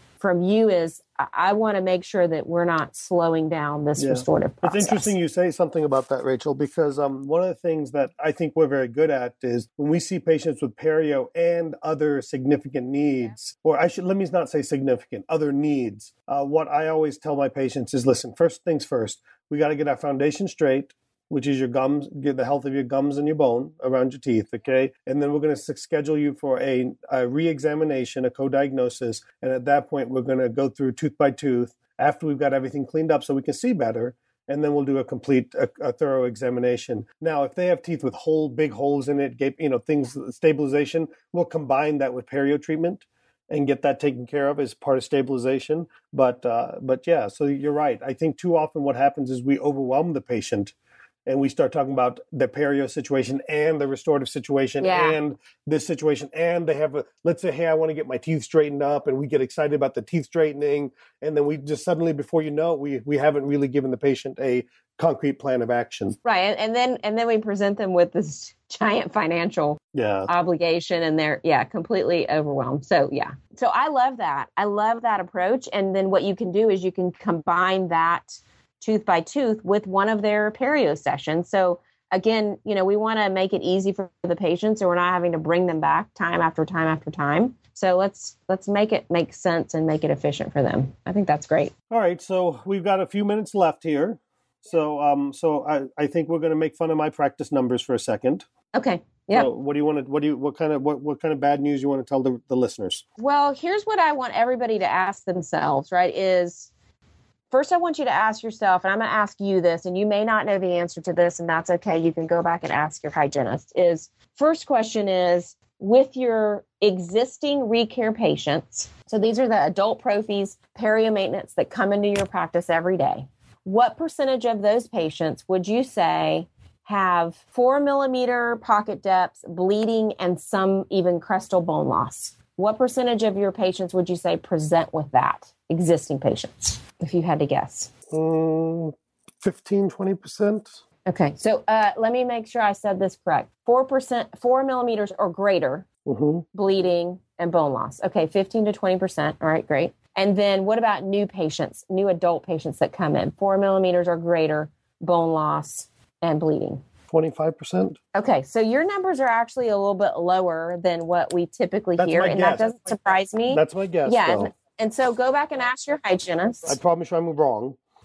from you is I, want to make sure that we're not slowing down this Yeah. restorative process. It's interesting you say something about that, Rachel, because um, one of the things that I think we're very good at is when we see patients with perio and other significant needs, or I should let me not say significant, other needs. Uh, what I always tell my patients is, listen, first things first, we got to get our foundation straight. Which is your gums, get the health of your gums and your bone around your teeth, okay? And then we're going to schedule you for a, a re-examination, a co-diagnosis, and at that point we're going to go through tooth by tooth after we've got everything cleaned up so we can see better and then we'll do a complete a, a thorough examination. Now if they have teeth with whole big holes in it you know things stabilization we'll combine that with perio treatment and get that taken care of as part of stabilization. But uh, but yeah so you're right. I think too often what happens is we overwhelm the patient and we start talking about the perio situation and the restorative situation Yeah. and this situation and they have a let's say hey i want to get my teeth straightened up and we get excited about the teeth straightening and then we just suddenly before you know it, we we haven't really given the patient a concrete plan of action. Right, and, and then and then we present them with this giant financial yeah. obligation and they're yeah completely overwhelmed. So yeah. So i love that. I love that approach and then what you can do is you can combine that tooth by tooth with one of their perio sessions. So again you know we want to make it easy for the patients so we're not having to bring them back time after time after time. So let's let's make it make sense and make it efficient for them. I think that's great. All right so we've got a few minutes left here. So um so i i think we're going to make fun of my practice numbers for a second. Okay yeah. so what do you want to what do you what kind of what, what kind of bad news you want to tell the, the listeners? Well, here's what I want everybody to ask themselves, right? Is first, I want you to ask yourself, and I'm going to ask you this, and you may not know the answer to this, and that's okay. You can go back and ask your hygienist. Is first question is with your existing recare patients, so these are the adult prophies, perio maintenance that come into your practice every day. What percentage of those patients would you say have four millimeter pocket depths, bleeding, and some even crestal bone loss? What percentage of your patients would you say present with that? Existing patients, if you had to guess. mm, 15 20% Okay, so uh, let me make sure I said this correct. Four percent, four millimeters or greater hmm bleeding and bone loss. Okay, fifteen to twenty percent. All right, great. And then what about new patients, new adult patients that come in, four millimeters or greater bone loss and bleeding? 25% Okay, so your numbers are actually a little bit lower than what we typically That's hear, and guess. that doesn't surprise me. that's my guess yeah, and, and so go back and ask your hygienist. i promise you i'm wrong